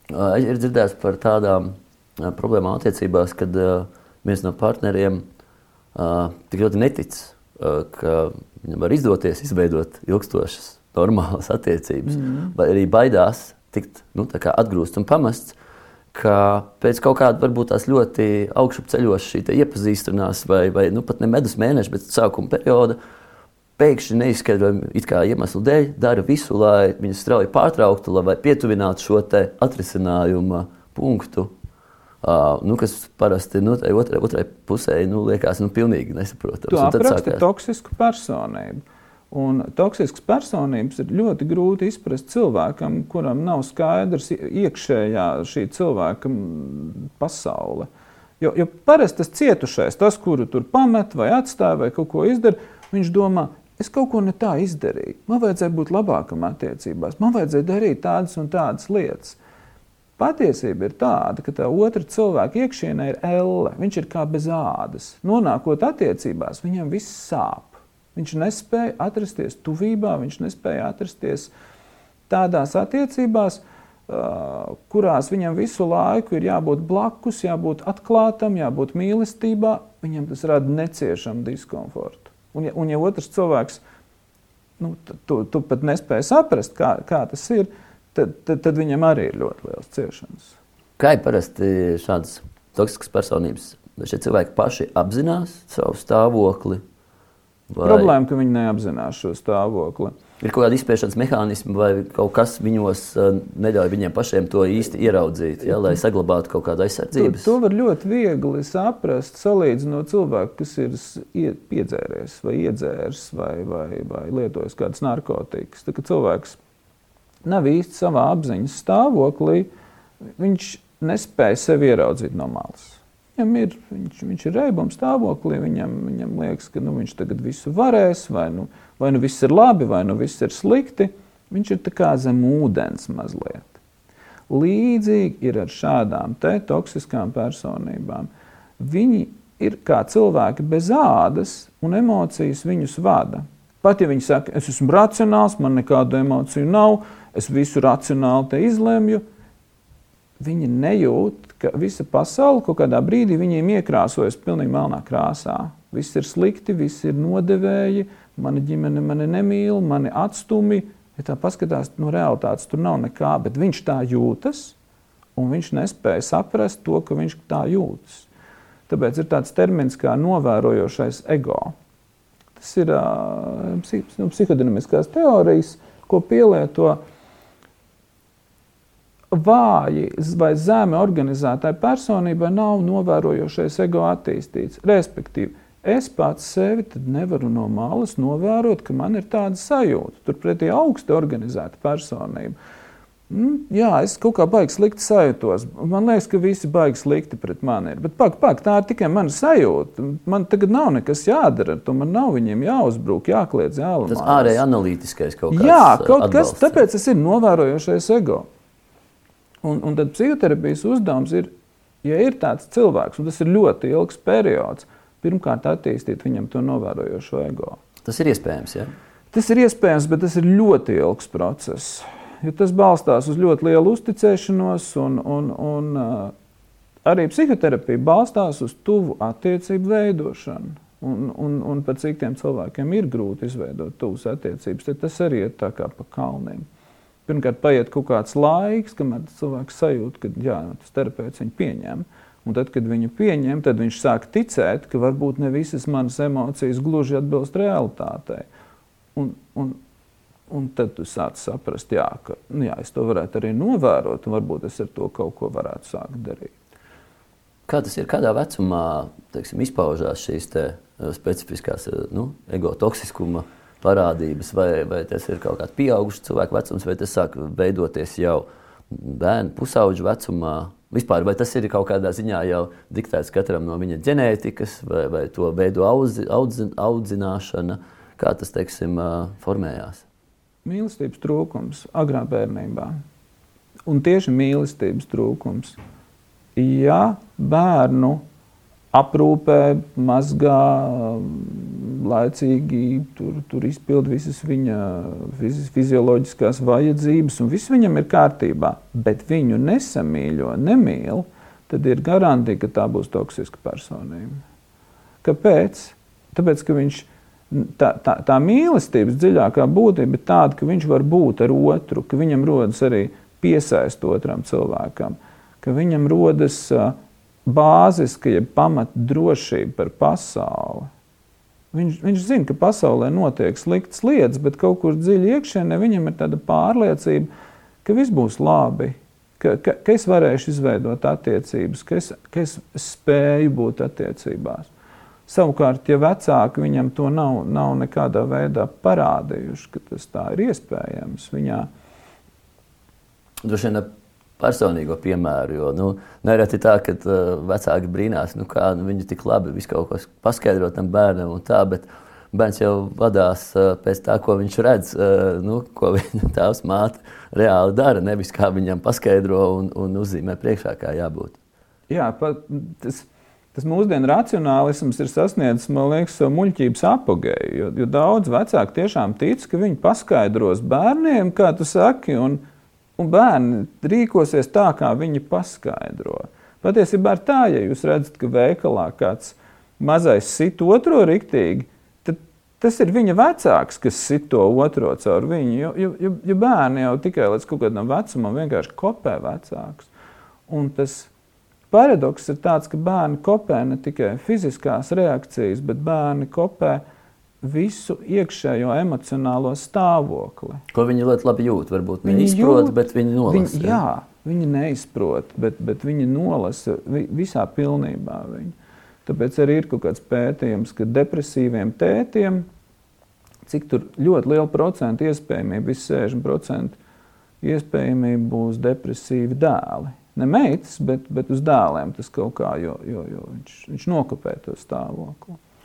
Ir dzirdēts par tādām problēmām attiecībās, kad uh, viens no partneriem uh, tik ļoti netic, ka viņam var izdoties izveidot ilgstošas, normālas attiecības, mm. vai arī baidās tikt nu, atgrūsts un pamests. Ka pēc kaut kāda varbūt tās ļoti augšupeļoša iepazīšanās, vai, vai nu, pat ne medus mēneša, bet sākuma perioda, pēkšņi neizskaidrojami iemeslu dēļ dara visu, lai viņu strauji pārtrauktu, lai pietuvinātu šo atrisinājumu punktu Uh, nu, kas parasti nu, otrai, otrai pusē nu, liekas nu, pilnīgi nesaprotams. Tu apraksti sākās... toksisku personību. Un toksiskas personības ir ļoti grūti izprast cilvēkam, kuram nav skaidrs iekšējā šī cilvēka pasaule. Jo, jo parasti tas cietušais, tas, kuru tur pamet vai atstāja vai kaut ko izdara, viņš domā, es kaut ko ne tā izdarīju. Man vajadzēja būt labākam attiecībās, man vajadzēja darīt tādas un tādas lietas. Patiesība ir tāda, ka tā otra cilvēka iekšienē ir elle. Viņš ir kā bez ādas. Nonākot attiecībās, viņam viss sāp. Viņš nespēja atrasties tuvībā, viņš nespēja atrasties tādās attiecībās, kurās viņam visu laiku ir jābūt blakus, jābūt atklātam, jābūt mīlestībā. Viņam tas rada neciešamu diskomfortu. Un, ja, un ja otrs cilvēks, nu, tu, tu pat nespēji saprast, kā, kā tas ir, tad tad, tad, tad viņam arī ir ļoti liels ciešanas. Kā ir parasti šādas toksiskas personības? Šie cilvēki paši apzinās savu stāvokli? Vai... Problēma, ka viņi neapzinās šo stāvokli. Ir kaut kāda izspiešanas mehānisma, vai kaut kas viņos uh, neļauj viņiem pašiem to īsti ieraudzīt, ja, lai saglabātu kaut kādu aizsardzību. To, to var ļoti viegli saprast, salīdzinot cilvēku, kas ir piedzēries, vai iedzēris, vai, vai, vai lietojis kādas narkotikas. Tā, cilvēks nav īsti savā apziņas stāvoklī, viņš nespēja sevi ieraudzīt no malas. Viņam ir, viņš, viņš ir reibuma stāvoklī, viņam, viņam liekas, ka nu, viņš tagad visu varēs, vai nu, vai nu viss ir labi, vai nu viss ir slikti. Viņš ir zem ūdens mazliet. Līdzīgi ir ar šādām toksiskām personībām. Viņi ir kā cilvēki bez ādas, un emocijas viņus vada. Pat ja viņi saka, es esmu racionāls, man nekādu emociju nav, es visu racionāli izlemju, viņi nejūt, ka visa pasaule kaut kādā brīdī viņiem iekrāsojas pilnīgi melnā krāsā. Viss ir slikti, viss ir nodevēji, mana ģimene mani nemīl, mani atstumi. Ja tā paskatās, no realitātes tur nav nekā, bet viņš tā jūtas, un viņš nespēja saprast to, ka viņš tā jūtas. Tāpēc ir tāds termins kā novērojošais ego. Tas ir uh, psihodinamiskās teorijas, ko pielieto vāji vai zemi organizētai personībai nav novērojošais ego attīstīts. Respektīvi, es pats sevi nevaru no malas novērot, ka man ir tāda sajūta. Turpretī augsti organizēta personība. Mm, jā, es kaut kā baigi slikti sajūtos. Man liekas, ka visi baigi slikti pret mani ir. Bet pak, pak, tā ir tikai mana sajūta. Man tagad nav nekas jādara. To man nav viņiem jāuzbruk, jākliedz, jālamā. Tas ārēji analītiskais kaut kāds. Jā, kaut atbalsts, kas, tāpēc tas ir novērojošais ego. Un, un tad psihoterapijas uzdevums ir, ja ir tāds cilvēks, un tas ir ļoti ilgs periods, pirmkārt attīstīt viņam to novērojošo ego. Tas ir iespējams, ja? Tas ir iespējams, bet tas ir ļoti ilgs process. Jo tas balstās uz ļoti lielu uzticēšanos, un, un, un arī psihoterapija balstās uz tuvu attiecību veidošanu. Un, un, un pat cik tiem cilvēkiem ir grūti izveidot tuvas attiecības, tad tas arī ir tā kā pa kalniem. Pirmkārt, paiet kaut kāds laiks, kamēr cilvēks sajūt, ka jā, tas terapeits viņu pieņem. Un tad, kad viņu pieņem, tad viņš sāk ticēt, ka varbūt ne visas manas emocijas gluži atbilst realitātei. Un, un, un tad tu sāc saprast, jā, ka nu, jā, es to varētu arī novērot, un varbūt es ar to kaut ko varētu sākt darīt. Kā tas ir? Kādā vecumā teiksim, izpaužās šīs te, uh, specifiskās uh, nu, ego toksiskuma parādības, vai, vai tas ir kaut kāds pieaugušs cilvēku vecums, vai tas sāk veidoties jau bērnu pusauģu vecumā. Vispār, vai tas ir kaut kādā ziņā jau diktēts katram no viņa ģenētikas, vai, vai to veido audzi, audzi, audzināšana, kā tas teiksim, formējās? Mīlestības trūkums agrā bērnībā. Un tieši mīlestības trūkums. Ja bērnu aprūpē, mazgā, laicīgi tur, tur izpild visas viņa fiz, fizioloģiskās vajadzības, un viss viņam ir kārtībā, bet viņu nesamīļo, nemīl, tad ir garantija, ka tā būs toksiska personība. Kāpēc? Tāpēc, ka viņš, tā, tā, tā mīlestības dziļākā būtība ir tāda, ka viņš var būt ar otru, ka viņam rodas arī piesaist otram cilvēkam, ka viņam rodas bāziska, jeb pamat drošība par pasauli Viņš, viņš zina, ka pasaulē notiek sliktas lietas, bet kaut kur dziļi iekšienē viņam ir tāda pārliecība, ka viss būs labi, ka, ka, ka es varēšu izveidot attiecības, ka es, ka es spēju būt attiecībās. Savukārt, ja vecāki viņam to nav, nav nekādā veidā parādījuši, ka tas tā ir iespējams, viņā droši vien personīgo piemēru. Jo nu, nereti tā, ka uh, vecāki brīnās, nu, kā nu, viņi tik labi kaut ko paskaidro tam bērnam un tā. Bet, Bērns jau vadās uh, pēc tā, ko viņš redz, uh, nu, ko viņa tēvs māte reāli dara. Nevis kā viņam paskaidro un, un uzzīmē priekšā, kā jābūt. Jā, pat, tas, tas mūsdienu racionālisms ir sasniedzis, man liekas, savu muļķības apgāju. Jo, jo daudz vecāku tiešām tic, ka viņi paskaidros bērniem, kā tu saki, un, un bērni rīkosies tā, kā viņi paskaidro. Patiesībā ir tā, ja jūs redzat, ka veikalā kāds mazais sit otro riktīgi, tad tas ir viņa vecāks, kas sit to otro caur viņu. Jo, jo, jo bērni jau tikai līdz kaut kādam vecumam vienkārši kopē vecāks. Un tas paradoks ir tāds, ka bērni kopē ne tikai fiziskās reakcijas, bet bērni kopē visu iekšējo emocionālo stāvokli. Ko viņi ļoti labi jūt. Varbūt viņi neizprot, bet viņi nolasa. Viņi, jā, viņi neizprot, bet, bet viņi nolasa visā pilnībā. Viņu. Tāpēc arī ir kaut kāds pētījums, ka depresīviem tētiem, cik ļoti liela procenta iespējamība, visi 60% iespējamība būs depresīvi dēli ne meitas, bet, bet uz dēliem tas kaut kā, jo, jo, jo viņš, viņš nokopē to stāvokli.